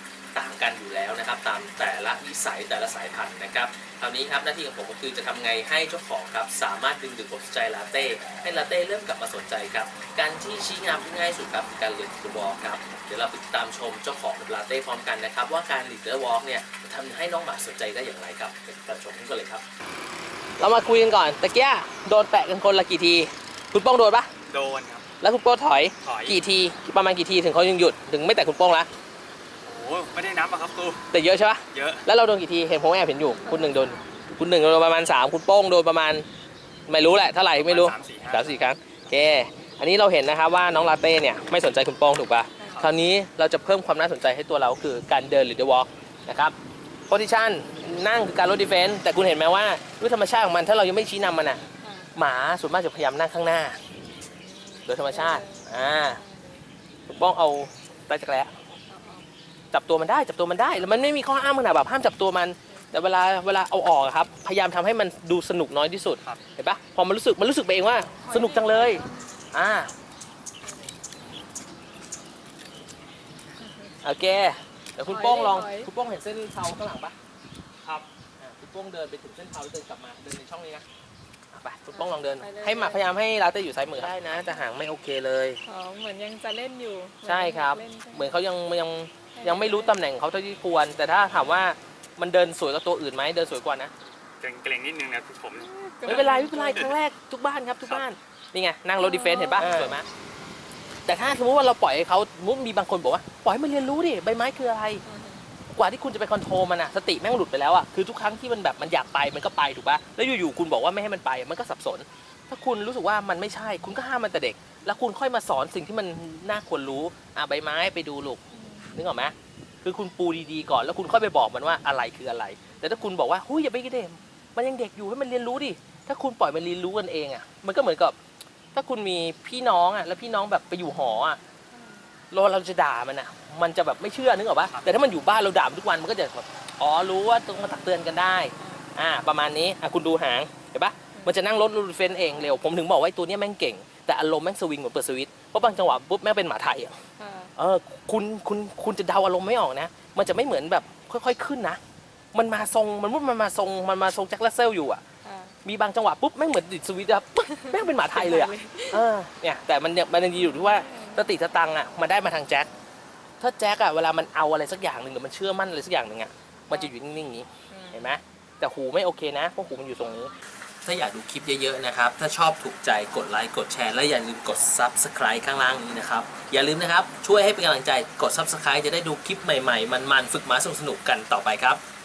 ต่างกันอยู่แล้วนะครับ ตามแต่ละนิสัยแต่ละสายพันธุ์นะครับคราวนี้ครับหน้าที่ของผมก็คือจะทำไงให้เจ้าของครับสามารถดึงดูดความสนใจลาเต้ให้ลาเต้เริ่มกลับมาสนใจครับ การที่ชี้งานที่ง่ายสุดครับคือการเลียดตัววอลครับเดี๋ยวเราไปตามชมเจ้าของลาเต้พร้อมกันนะครับ ว่าการลีดเดอร์วอล์กเนี่ยทำให้น้องหมาสนใจได้อย่างไรครับไปตามชมกันเลยครับ เรามาคุยกันก่อนตะเกียโดนแปะกันคนละกี่ที คุณป้องโดนปะโดนครับ แล้วคุณโป้ถอยถอย กี่ทีประมาณกี่ทีถึงเขายังหยุดถึงไม่แตะคุณโป้งละโอ้โหไม่ได้นับอะครับครูแต่เยอะใช่ปะเยอะ แล้วเราโดนกี่ทีเห็นผมแอบเห็นอยู่คุณหนึ่งโดนคุณหนึ่งโดนประมาณสามคุณโป้งโดนประมาณไม่รู้แหละเท่าไหร่ไม่รู้สามสี่ห้าสามสี่ครั้งโอเคอันนี้เราเห็นนะครับว่าน้องลาเต้เนี่ยไม่สนใจคุณโป้งถูกปะคราวนี้เราจะเพิ่มความน่าสนใจให้ตัวเราคือการเดินหรือ the walk นะครับ position นั่งคือการลด defense แต่คุณเห็นไหมว่าด้วยธรรมชาติของมันถ้าเรายังไม่ชี้นำมันอะ หมาส่วนมากจะพยายามนั่งข้างหน้า โดยธรรมชาติอ่าคุณโป้งเอาใต้จักรแร้จับตัวมันได้จับตัวมันได้แล้วมันไม่มีข้อห้ามขนาดแบบห้ามจับตัวมัน แต่เวลาเวลาเอาออกอะครับ พยายามทำให้มันดูสนุกน้อยที่สุดครับ เห็นปะพอมันรู้สึกมันรู้สึกไปเองว่าสนุกจังเลยอ่าโอเคเดี๋ยวคุณโป้งลองถอยคุณโป้งเห็นเส้นเทาข้างหลังปะ ครับอ่าคุณโป้งเดินไปถึงเส้นเทาแล้วเดินกลับมาเดินในช่องนี้นะอะไปคุณโป้งลองเดิน ไปเลย ให้หมาพยายามให้ลาเต้อยู่ซ้ายมือได้นะแต่หางไม่โอเคเลย อ๋อเหมือนยังจะเล่นอยู่ใช่ครับ เล่นใช่ไหเหมือนเขายังยังยังไม่รู้ตำแหน่งเขาเท่าที่ควร แต่ถ้าถามว่ามันเดินสวยกว่าตัวอื่นไหมเดินสวยกว่านะเกรงเกรงนิดนึงนะคือผม ไม่เป็นไรไม่เป็นไรครั้งแรกทุกบ้านครับทุกบ้านนี่ไงนั่งรถดีเฟนส์เห็นปะสวยไหมแต่ถ้าสมมติว่าเราปล่อยให้เขาสมมุติมีบางคนบอกว่าปล่อยให้มันเรียนรู้ดิใบไม้คืออะไร อือฮึ กว่าที่คุณจะไปคอนโทรลมันอะสติแม่งหลุดไปแล้วอะคือทุกครั้งที่มันแบบมันอยากไปมันก็ไปถูกปะแล้วอยู่ๆคุณบอกว่าไม่ให้มันไปมันก็สับสน ถ้าคุณรู้สึกว่ามันไม่ใช่ คุณก็ห้ามมันแต่เด็ก แล้วคุณค่อยมาสอนสิ่งที่มันน่าควรรู้อะใบไม้ไปดูลูกนึกออกไหมคือคุณปูดีๆก่อนแล้วคุณค่อยไปบอกมันว่าอะไรคืออะไร แต่ถ้าคุณบอกว่าหุ้ยอย่าไปกินเดมมันยังเด็กอยู่ให้มันเรียนรู้ดิถ้าคุณปล่อยมันเรียนรู้กันเองอะมันก็เหมือนกับ ถ้าคุณมีพี่น้องอะแล้วพี่น้องแบบไปอยู่หออะ เราเราจะด่ามันอะมันจะแบบไม่เชื่อนึกออกปะแต่ถ้ามันอยู่บ้านเราด่ามันทุกวันมันก็จะแบบอ๋อรู้ว่าต้องมาตักเตือนกันได้ อ่า ประมาณนี้อะคุณดูหางเห็นปะมันจะนั่งรถรูดเฟนเองเร็วผมถึงบอกว่าไอ้ตัวเนี้ยแม่งเก่งแต่อารมณ์แม่งสวิงเหมือนเปิดสวิตช์เพราะบางจังหวะปุ๊บแม่งเป็นหมาไทยอะอ่าเออคุณคุณคุณจะเดาอารมณ์ไม่ออกนะ มันจะไม่เหมือนแบบค่อย ๆขึ้นนะมันมาทรงมันมุดมันมาทรงมันมาทรงแจ็คลาเซลอยู่อะอ่ามีบางจังหวะปุ๊บแม่งเหมือนดิดสวิตช์อะปุ๊บแม่งเป็นหมาไทยเลยอะเออเนี่ยแต่มันยังมันยังดีอยู่ที่ว่า สติสตังค์อะมันได้มาทางแจ็คถ้าแจ็คอะเวลามันเอาอะไรสักอย่างหนึ่งหรือมันเชื่อมั่นอะไรสักอย่างหนึ่งอะมันจะอยู่นิ่งๆอย่างนี้อืมเห็นไหมแต่หูไม่โอเคนะเพราะหูมันอยู่ตรงนี้ ถ้าอยากดูคลิปเยอะๆนะครับ ถ้าชอบถูกใจกดไลค์กดแชร์และอย่าลืมกด Subscribe ข้างล่างนี้นะครับ อย่าลืมนะครับช่วยให้เป็นกำลังใจกด Subscribe จะได้ดูคลิปใหม่ๆ มันๆฝึกหมาสนุกๆกันต่อไปครับ